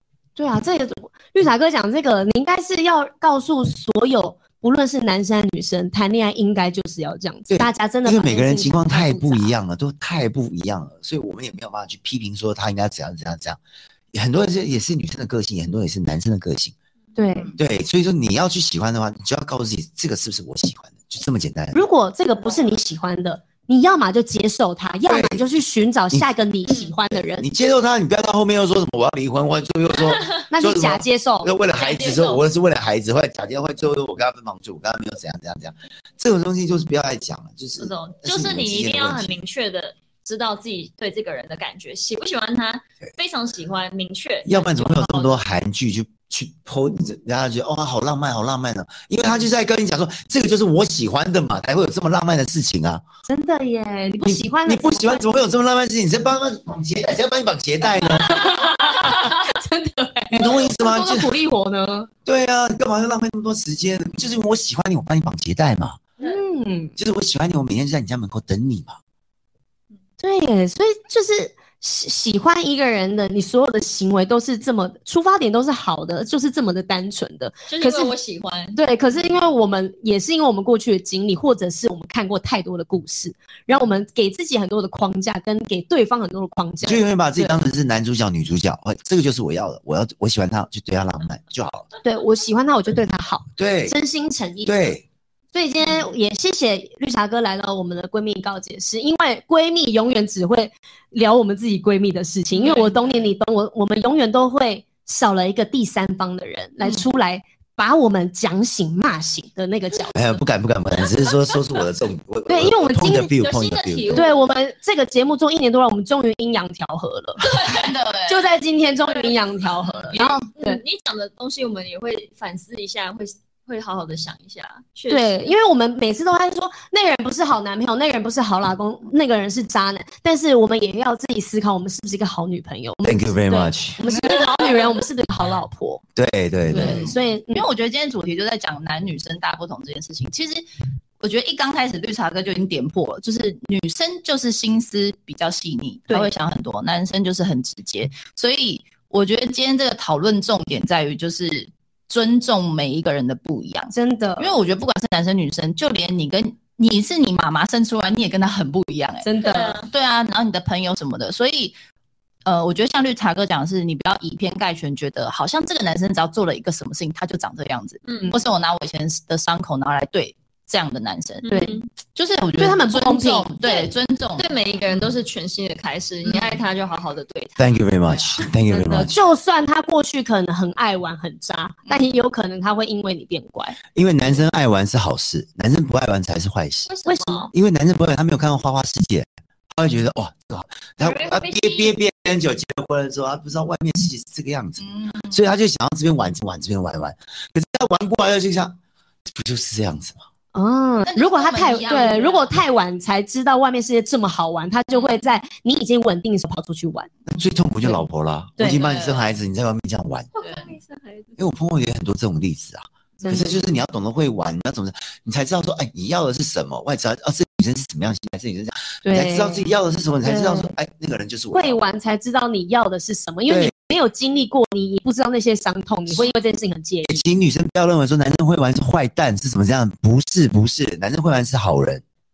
对啊，这个绿茶哥讲这个，你应该是要告诉所有，不论是男生还是女生，谈恋爱应该就是要这样子。对大家真的因为把这每个人件事情情况想太复杂不一样了，都太不一样了，所以我们也没有办法去批评说他应该怎样怎样怎样。很多人是也是女生的个性，很多也是男生的个性，对，对，所以说你要去喜欢的话，你就要告诉自己这个是不是我喜欢的，就这么简单。如果这个不是你喜欢的，你要么就接受它，要么你就去寻找下一个你喜欢的人你，接受他，你不要到后面又说什么我要离婚，或者最后又 说那就假接受。要为了孩子说我是为了孩子，后来假结婚，最后我跟他分房住，我跟他没有怎样怎样怎样，这种东西就是不要再讲了，就是这种那就是是你们你之一间定的要问很题明确的知道自己对这个人的感觉，喜不喜欢他，非常喜欢，明确。要不然怎么会有这么多韩剧去去剖？然后觉得哦，好浪漫，好浪漫哦，因为他就在跟你讲说，这个就是我喜欢的嘛，才会有这么浪漫的事情啊。真的耶，你不喜欢你的不喜欢，怎么会有这么浪漫的事情？你在帮他绑鞋带，谁要帮你绑鞋带呢？ 真的耶，你懂我意思吗？做就个苦力活呢。对啊，你干嘛要浪费那么多时间？就是因为我喜欢你，我帮你绑鞋带嘛。嗯，就是我喜欢你，我每天就在你家门口等你嘛。对耶，所以就是喜喜欢一个人的，你所有的行为都是这么出发点都是好的，就是这么的单纯的。就是可因是为我喜欢，对，可是因为我们也是因为我们过去的经历，或者是我们看过太多的故事，让我们给自己很多的框架，跟给对方很多的框架就。永远把自己当成是男主角、女主角，哦这个就是我要的，我要我喜欢他，就对他浪漫就好了。对我喜欢他，我就对他好，对真心诚意。对。所以今天也谢谢绿茶哥来到我们的闺蜜告解室，因为闺蜜永远只会聊我们自己闺蜜的事情，因为我懂你，你懂我，我们永远都会少了一个第三方的人来出来把我们讲醒、骂醒的那个角哎呀，色。不敢不敢不敢，只是说说出我的重点。我对因为我们碰的今 view 有碰新的的体 view，悟对我们这个节目做一年多了，我们终于阴阳调和了，真的哎，就在今天终于阴阳调和了。然后对嗯，你讲的东西我们也会反思一下，会会好好的想一下。确实对，因为我们每次都在说那个人不是好男朋友，那个人不是好老公，那个人是渣男，但是我们也要自己思考，我们是不是一个好女朋友，我们 Thank you 对 very much。我们是不是好女人，我们是不是好老婆？对对对对，所以因为我觉得今天主题就在讲男女生大不同这件事情。其实我觉得一刚开始绿茶哥就已经点破了，就是女生就是心思比较细腻，对她会想很多；男生就是很直接。所以我觉得今天这个讨论重点在于就是尊重每一个人的不一样，真的因为我觉得不管是男生女生，就连你跟你是你妈妈生出来，你也跟她很不一样哎、真的。对啊，然后你的朋友什么的，所以呃，我觉得像绿茶哥讲的是，你不要以偏概全，觉得好像这个男生只要做了一个什么事情，他就长这个样子，嗯或是我拿我以前的伤口拿来对这样的男生，对就是我觉对得他们不尊公重，平对尊重，对每一个人都是全新的开始，你爱他就好好的对他。 Thank you very much. Thank you very 真的 much. 就算他过去可能很爱玩很渣，但也有可能他会因为你变乖。因为男生爱玩是好事，男生不爱玩才是坏事。为为什什么么？因为男生不爱玩，他没有看过花花世界，他会觉得哇，这好他有人他会被憋吸憋憋很久，结婚了之后，他不知道外面世界是这个样子，嗯，所以他就想要这边玩玩，这边玩玩。可是他玩过来了，就想不就是这样子吗？嗯那，就如果他跟我太们一样对，对如果太晚才知道外面世界这么好玩，他就会在你已经稳定的时候跑出去玩。那最痛苦就老婆啦，我对已经帮你生孩子，你在外面这样玩。因为我碰过也很多这种例子啊，真可的是就是你要懂得会玩，你要怎么，你才知道说，哎，你要的是什么，我也知道，哦，这女生是什么样心态，这女生是这对，样，你才知道自己要的是什么，你才知道说，哎，那个人就是我。会玩才知道你要的是什么，因为你对没有经历过，你也不知道那些伤痛，你会因为这件事情很介意。请女生不要认为说男生会玩是坏蛋是怎么这样，不是不是，男生会玩是好人。